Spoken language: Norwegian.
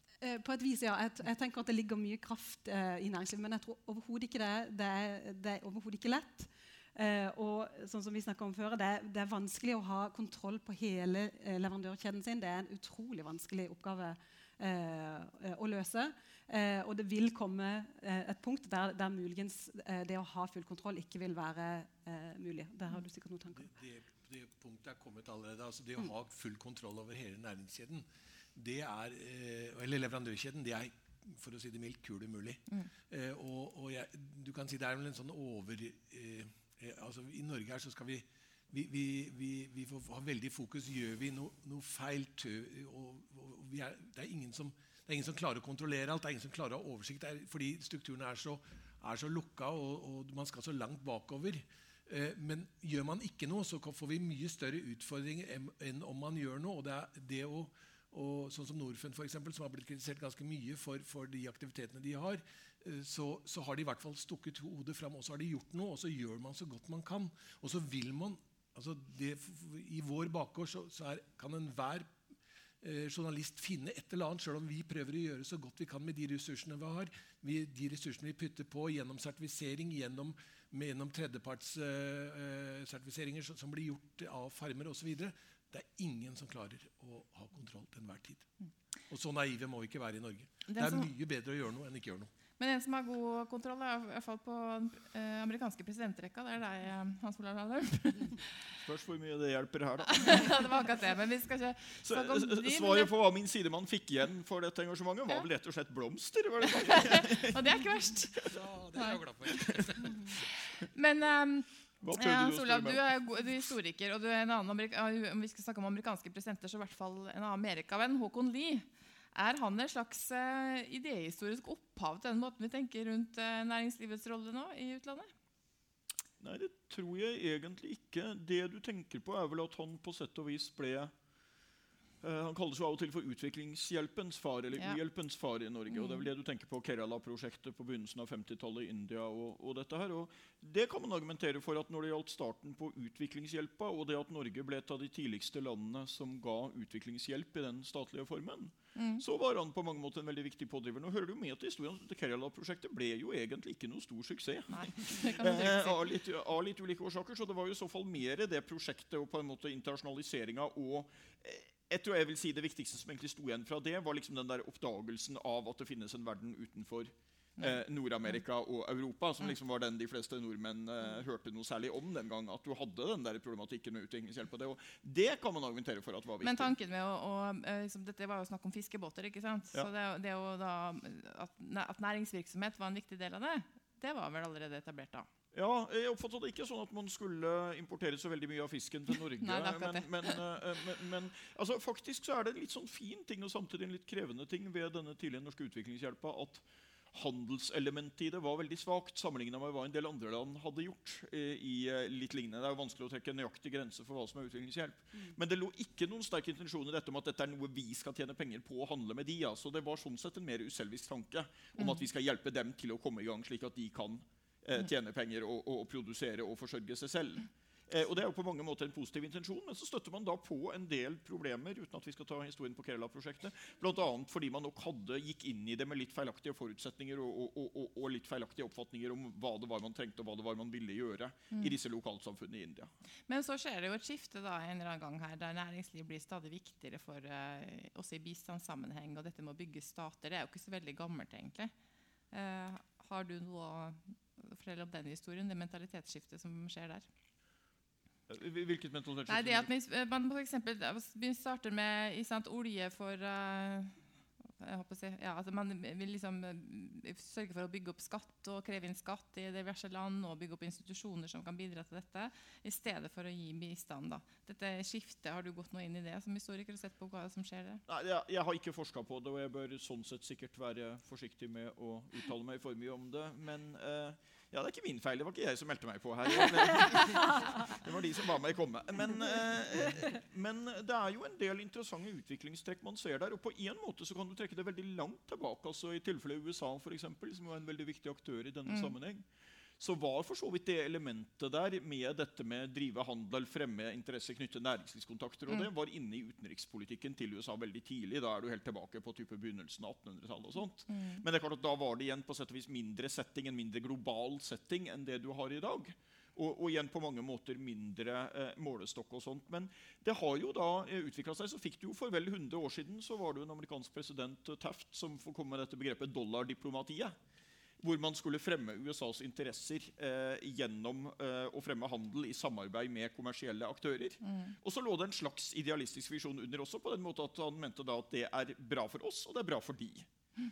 Eh, på et vis, ja. Jeg, jeg, tenker at det ligger mye kraft eh, i næringslivet, men jeg tror overhodet ikke det. Det er, det er overhodet ikke lett. Eh, og sånn som vi om før, det det, er vanskelig å ha kontroll på hele eh, leverandørkjeden sin. Det er en utrolig vanskelig oppgave Eh, å løse. Eh, og det vil komme et punkt der, der muligens det å ha full kontroll ikke vil være mulig. Der har du sikkert noen tanker. Det, det, det punktet er kommet allerede. altså Det å mm. ha full kontroll over hele næringskjeden, det er, eller leverandørkjeden, det er for å si det mildt, kul umulig. Mm. Eh, og, og jeg, du kan si det er vel en sånn over eh, altså I Norge her så skal vi vi, vi, vi, vi får ha veldig fokus. Gjør vi noe, noe feil tø, og, og er, det, er ingen som, det, er ingen som, klarer å kontrollere alt. Det er ingen som klarer å ha oversikt er, fordi strukturene er så, er så lukka, og, og, man skal så langt bakover. Eh, men gjør man ikke noe, så får vi mye større utfordringer enn, enn om man gjør noe. og det, er det å og sånn som Norfund, for som har blitt kritisert ganske mye for, for de aktivitetene de har, eh, så, så, har de i hvert fall stukket hodet fram og så har de gjort noe. Og så gjør man så godt man kan. Og så vil man altså det, I vår bakgård så, så er, kan enhver eh, journalist finne et eller annet, selv om vi prøver å gjøre så godt vi kan med de ressursene vi har. Vi, de ressursene vi putter på gjennom sertifisering, gjennom, gjennom tredjepartssertifiseringer uh, som blir gjort av farmer osv. Det er ingen som klarer å ha kontroll til enhver tid. Og så naive må vi ikke være i Norge. Det er mye bedre å gjøre noe enn ikke gjøre noe. Men en som har god kontroll, er i hvert fall på eh, amerikanske presidentrekka. Det er deg, eh, Hans Olav Lahlum. Spørs hvor mye det hjelper her, da. det var akkurat det, men vi skal ikke Så, de, Svaret på hva min sidemann fikk igjen for dette engasjementet, var vel rett og slett blomster? Var det og det er ikke verst. Ja, det er jeg glad for. men um, ja, Olav, du er, du er, historiker, og du er en annen om vi skal snakke om amerikanske presidenter, så i hvert fall en annen amerikavenn, Håkon Lie. Er han en slags uh, idehistorisk opphav til den måten vi tenker rundt uh, næringslivets rolle nå i utlandet? Nei, det tror jeg egentlig ikke. Det du tenker på, er vel at han på sett og vis ble han kalles jo av og til for utviklingshjelpens far eller ja. uhjelpens far i Norge. Mm. og Det er vel det du tenker på Kerala-prosjektet på begynnelsen av 50-tallet i India. Og, og, dette her, og Det kan man argumentere for at når det gjaldt starten på utviklingshjelpa, og det at Norge ble et av de tidligste landene som ga utviklingshjelp i den statlige formen, mm. så var han på mange måter en veldig viktig pådriver. Nå hører du med til historien at Kerala-prosjektet ble jo egentlig ikke noe stor suksess. Nei, eh, av, litt, av, litt, ulike årsaker. Så det var jo i så fall mer det prosjektet og på en måte internasjonaliseringa og eh, jeg tror jeg vil si Det viktigste som egentlig sto igjen fra det, var liksom den der oppdagelsen av at det finnes en verden utenfor eh, Nord-Amerika og Europa, som liksom var den de fleste nordmenn eh, hørte noe særlig om den gang. At du hadde den der problematikken med utviklingshjelp. Og det, og det kan man argumentere for at var viktig. Men tanken med å, å eh, liksom, Dette var jo snakk om fiskebåter. ikke sant? Ja. Så det, det da, at, at næringsvirksomhet var en viktig del av det, det var vel allerede etablert da? Ja, Jeg oppfattet det ikke sånn at man skulle importere så veldig mye av fisken til Norge. Nei, men, men, eh, men, men altså, faktisk så er det en litt sånn fin ting og samtidig en litt krevende ting ved denne tidlige norske utviklingshjelpa at handelselementet i det var veldig svakt sammenlignet med hva en del andre land hadde gjort. Eh, i eh, litt lignende. Det er jo vanskelig å trekke en nøyaktig grense for hva som er utviklingshjelp. Mm. Men det lå ikke noen sterk intensjon i dette om at dette er noe vi skal tjene penger på å handle med de. Altså, det var sånn sett en mer uselvisk tanke om mm. at vi skal hjelpe dem til å komme i gang, slik at de kan eh, tjene penger og, og, og, produsere og forsørge seg selv. Eh, og Det er jo på mange måter en positiv intensjon, men så støtter man da på en del problemer. uten at vi skal ta historien på Kerala-prosjektet, Bl.a. fordi man nok hadde, gikk inn i det med litt feilaktige forutsetninger og, og, litt feilaktige oppfatninger om hva det var man trengte og hva det var man ville gjøre mm. i disse lokalsamfunnene i India. Men så skjer det jo et skifte da, en eller annen gang her, der næringsliv blir stadig viktigere for uh, oss i bistandssammenheng. Og dette med å bygge stater det er jo ikke så veldig gammelt, egentlig. Uh, har du noe fortelle om den historien, det mentalitetsskiftet som skjer der. Hvilket mentalitetsskifte? Nei, det at vi, man for eksempel, vi starter med sant, olje for uh, jeg. Ja, altså man vil liksom eh, sørge for å bygge opp skatt og kreve inn skatt i diverse land og bygge opp institusjoner som kan bidra til dette, i stedet for å gi bistand. Da. Dette skiftet, Har du gått noe inn i det som historiker og sett på hva som skjer der? Nei, jeg, jeg har ikke forska på det, og jeg bør sånn sett sikkert være forsiktig med å uttale meg for mye om det. Men eh, ja, det er ikke min feil. Det var ikke jeg som meldte meg på her. Det var de som ba meg komme. Men, eh, men, det er jo en del interessante utviklingstrekk man ser der. Og på en måte så kan du trekke det veldig langt tilbake. altså I tilfelle USA, for eksempel, som var en veldig viktig aktør i denne mm. sammenheng så var for så vidt det elementet der med dette med drive handel, fremme interesser, knytte næringslivskontakter, og mm. det var inne i utenrikspolitikken til USA veldig tidlig. Da er du helt tilbake på type begynnelsen av 1800-tallet. og sånt. Mm. Men det er klart at da var det igjen på sett og vis mindre setting, en mindre global setting enn det du har i dag. Og, og, igjen på mange måter mindre eh, målestokk og sånt. Men det har jo da eh, utvikla seg. Så fikk du jo For vel 100 år siden så var det jo en amerikansk president, Taft, som kom med dette begrepet dollardiplomatiet hvor man skulle fremme USAs interesser eh, gjennom eh, å fremme handel i samarbeid med kommersielle aktører. Mm. Og så lå det en slags idealistisk visjon under også, på den måte at han mente at det er bra for oss, og det er bra for de.